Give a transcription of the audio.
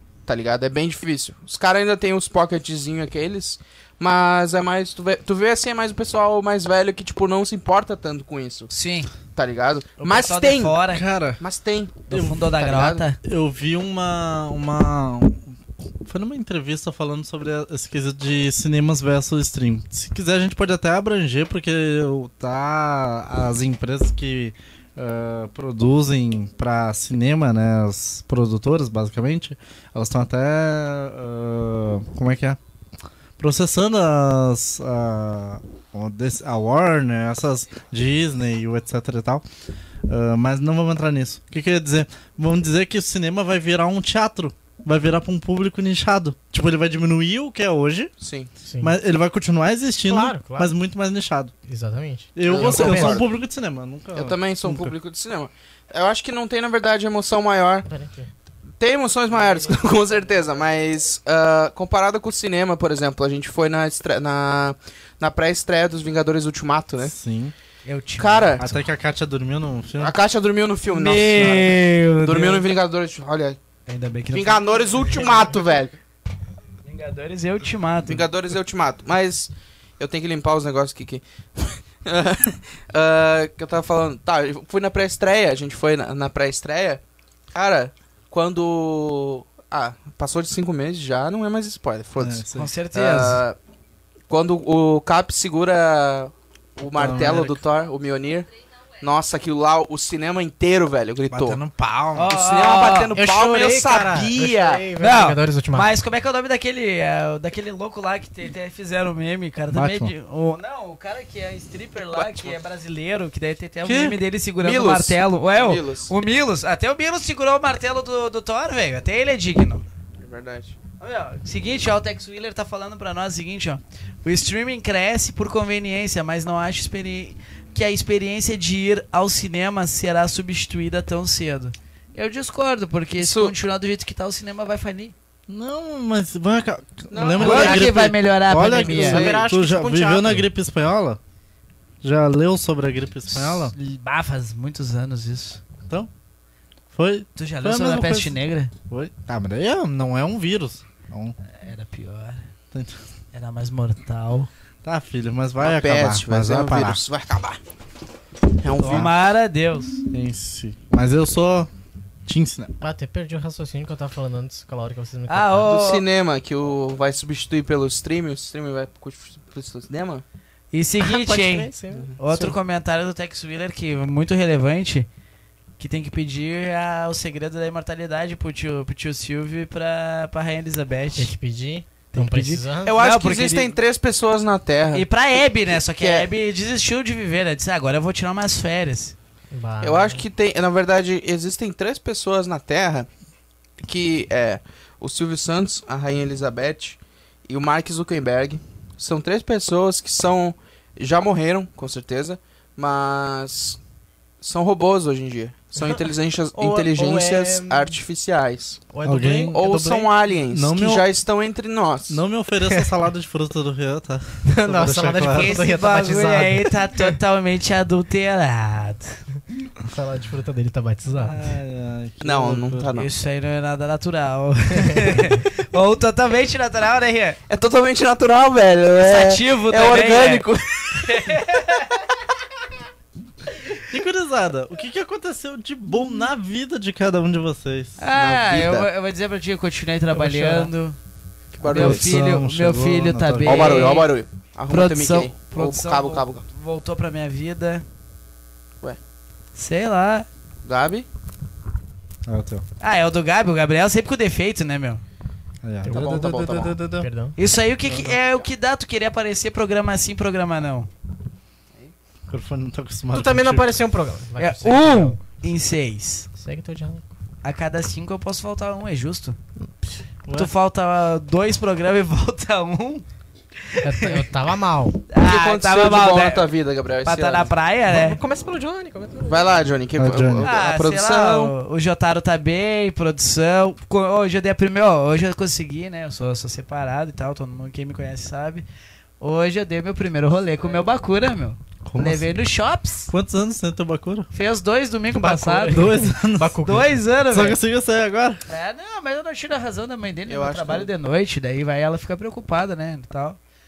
Tá ligado? É bem difícil. Os caras ainda tem os pocketzinhos aqueles. Mas é mais. Tu vê, tu vê assim, é mais o pessoal mais velho que, tipo, não se importa tanto com isso, Sim. tá ligado? O Mas pessoal tem! De fora, Cara, Mas tem. do fundo da tá grota. eu vi uma. uma. Foi numa entrevista falando sobre a- esse quesito de cinemas versus stream. Se quiser, a gente pode até abranger, porque o- tá. As empresas que ah, produzem pra cinema, né? As produtoras, basicamente, elas estão até. ah, como é que é? Processando as. a- o Dis- a Warner, essas Disney, o etc e tal. Ah, mas não vamos entrar nisso. O que que eu ia dizer? Vamos dizer que o cinema vai virar um teatro. Vai virar pra um público nichado. Tipo, ele vai diminuir o que é hoje, Sim. Sim. mas ele vai continuar existindo, Claro, claro. mas muito mais nichado. Exatamente. Eu, Eu vou ser- eu sou um concordo. público de cinema, nunca. Eu também sou um nunca. público de cinema. Eu acho que não tem, na verdade, emoção maior. Tem emoções maiores, com certeza, mas ah, comparado com o cinema, por exemplo, a gente foi na, estre- na, na pré-estreia dos Vingadores Ultimato, né? Sim. Eu te Cara, Até que a Kátia dormiu no filme. É, a Kátia dormiu no filme, nossa senhora. Meu Dormiu no Vingadores, olha, Ainda bem que não Vingadores Ultimato, velho. Vingadores eu te mato. Vingadores eu te mato. Mas eu tenho que limpar os negócios aqui. que- Ah, que eu tava falando. Tá, eu fui na pré-estreia. A gente foi na, na pré-estreia. Cara, quando. Ah, passou de cinco meses já, não é mais spoiler. Foda-se. É, sim. Com Ah, certeza. quando o Cap segura o martelo América. do Thor, o Mjolnir. Nossa, aquilo lá, o cinema inteiro, velho, gritou. Batendo palma. Ó, O cinema batendo Eu palma, eu chorei, cara. sabia. Não, Vingadores Ultimato. Mas como é que é o nome daquele, é, daquele louco lá que te, te fizeram o meme, cara? Também Batman. de, o, não, o cara que é stripper lá, que é brasileiro, que daí tem até o Que? meme dele segurando o Milos. martelo. Ué, é o, Milos. o Milos, até o Milos segurou o martelo do, do Thor, velho. Até ele é digno. É verdade. Ô, meu, Seguinte, ó, o Tex Wheeler tá falando pra nós o seguinte, ó. O streaming cresce por conveniência, mas não acho experi- que a experiência de ir ao cinema será substituída tão cedo. Eu discordo, porque se Isso- continuar do jeito que tá, o cinema vai falir. Não, mas vai acabar. Não, Lembra Quando da que gripe? melhorar Olha, pandemia? tu- Haverá, acho tu é que, já tipo, um viveu teatro. na gripe espanhola? Já leu sobre a gripe espanhola? Bah, faz muitos anos isso. Foi? Tu já Foi leu a sobre a mesma peste coisa. negra? Foi. Tá, mas daí é- não é um vírus. É um- Era pior. Tanto. Era mais mortal. Tá, filho, mas vai Uma acabar. peste, mas é vai um parar. vírus, vai acabar. É um vírus. Tomara a Deus. Em si. Mas eu sou Team Cinema. Ah, até perdi o raciocínio que eu tava falando antes, aquela hora que vocês me Ah, cortaram. do ô. cinema que o vai substituir pelo stream, o stream vai pro pro cinema? E seguinte, Pode hein? crer, sim. Outro Sim. é comentário do Tex Wheeler que é muito relevante, que tem que pedir a- o segredo da imortalidade pro tio, pro tio Silvio e pra, pra Rainha Tem Elizabeth. que pedir. Tem Não que pedir. precisando. Eu Não, acho que porque existem ele- três pessoas na Terra. E pra Abby, né? Só que, Que a é- Abby desistiu de viver, né? Disse, "Ah, agora eu vou tirar umas férias. Bah. Eu acho que tem, na verdade, existem três pessoas na Terra que é o Silvio Santos, a Rainha Elizabeth e o Mark Zuckerberg. São três pessoas que são já morreram, com certeza, mas são robôs hoje em dia. São inteligências, Ou- ou é- inteligências artificiais. Ou é Alguém- dublê, Ou é dublê. são aliens Não que me- já estão entre nós. Não me ofereça salada de fruta do Rian, tá? Não, Deixa salada de fruta claro. do Esse Ria tá bagulho batizado. aí tá totalmente adulterado. Salada de fruta dele tá batizado. Ai, ai, que Não, não loucura. tá não. Isso aí não é nada natural. Ou totalmente natural, né, Rian? É totalmente natural, velho. É, Sativo é também, orgânico. E gurizada, o que, que aconteceu de bom na vida de cada um de vocês? Ah, Na vida. eu, vou- eu vou dizer pra ti, eu continuei trabalhando. Que Meu Produção filho, meu chegou filho na tá tua vida. bem. Ó o barulho, ó o barulho. Arruma Produção- o teu mic aí. produção- Ô, cabo, cabo, cabo. Voltou pra minha vida. Ué. Sei lá. Gabi? Ah, o teu. Ah, é o do Gabi, o Gabriel sempre com defeito, né, meu? Aí, ó. Tá bom, tá bom, tá bom. Ah, Perdão. Isso aí o que que- é o que dá tu querer aparecer programa sim, programa não. O microfone não tá acostumado. Tu também não contigo. apareceu um programa. Vai, É segue teu um diálogo. em seis. Segue teu diálogo. A cada cinco eu posso faltar um, é justo? Ué? Tu falta dois programas e volta um. Eu, t- eu tava mal. o que Ah, aconteceu tava de mal, bom né? na tua vida, Gabriel? Pra esse tá ano? na praia, né? Começa pelo Johnny. Começa pelo Vai lá, Johnny. Que Ah, Johnny. A, Ah, sei lá, produção. o, o Jotaro tá bem, produção. Co- Hoje eu dei a primeira. ó, Hoje eu consegui, né? Eu sou, sou separado e tal, todo mundo quem me conhece sabe. Hoje eu dei meu primeiro rolê com o meu Bakura, meu. Como né, Levei no Shops. assim? Quantos anos tem teu Bakura? Fez dois domingo Bakura. Ah, passado. Dois anos. Dois anos, Só velho. conseguiu sair agora? É, não, mas eu não tiro a razão da mãe dele. Eu Eu acho trabalho que de noite, daí vai ela ficar preocupada, né? e Tal.